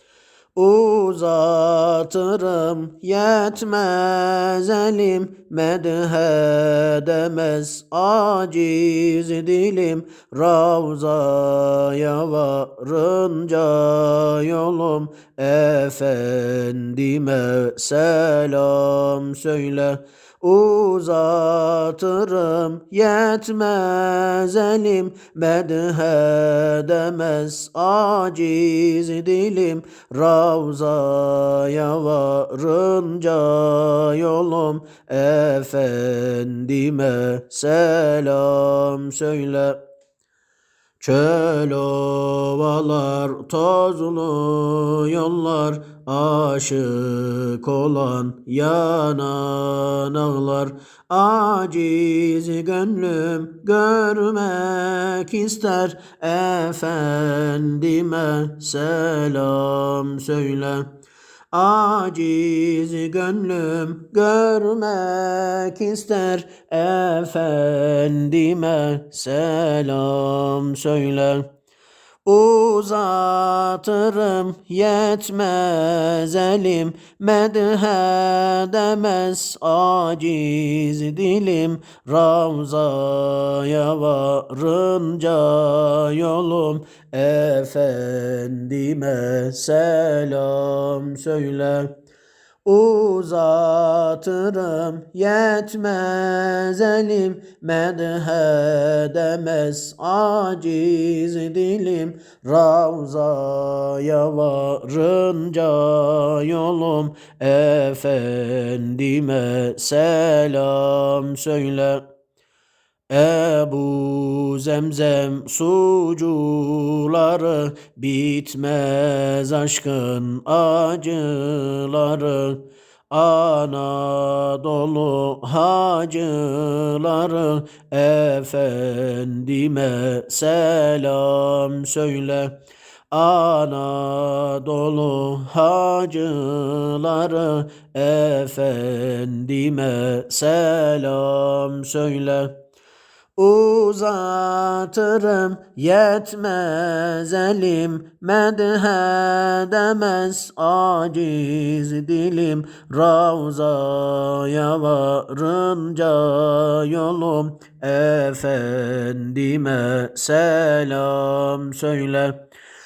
Uzatırım yetmez elim medhedemez aciz dilim. Ravzaya varınca yolum Efendime selam söyle Uzatırım yetmez elim. Medhedemez aciz dilim. Ravzaya varınca yolum. Efendime selam söyle Çöl ovalar, tozlu yollar, aşık olan yanan ağlar. Aciz gönlüm görmek ister, efendime selam söyle. Aciz gönlüm görmek ister efendime selam söyle. Uzatırım yetmez elim. Medhedemez aciz dilim. Ravzaya varınca yolum. Efendime selam söyle Uzatırım yetmez elim. Medhedemez aciz dilim. Ravzaya varınca yolum. Efendime selam söyle Ebu Zemzem sucuları bitmez aşkın acıları Anadolu hacıları efendime selam söyle. Anadolu hacıları efendime selam söyle. Uzatırım yetmez elim. Medhedemez aciz dilim. Ravzaya varınca yolum. Efendime selam söyle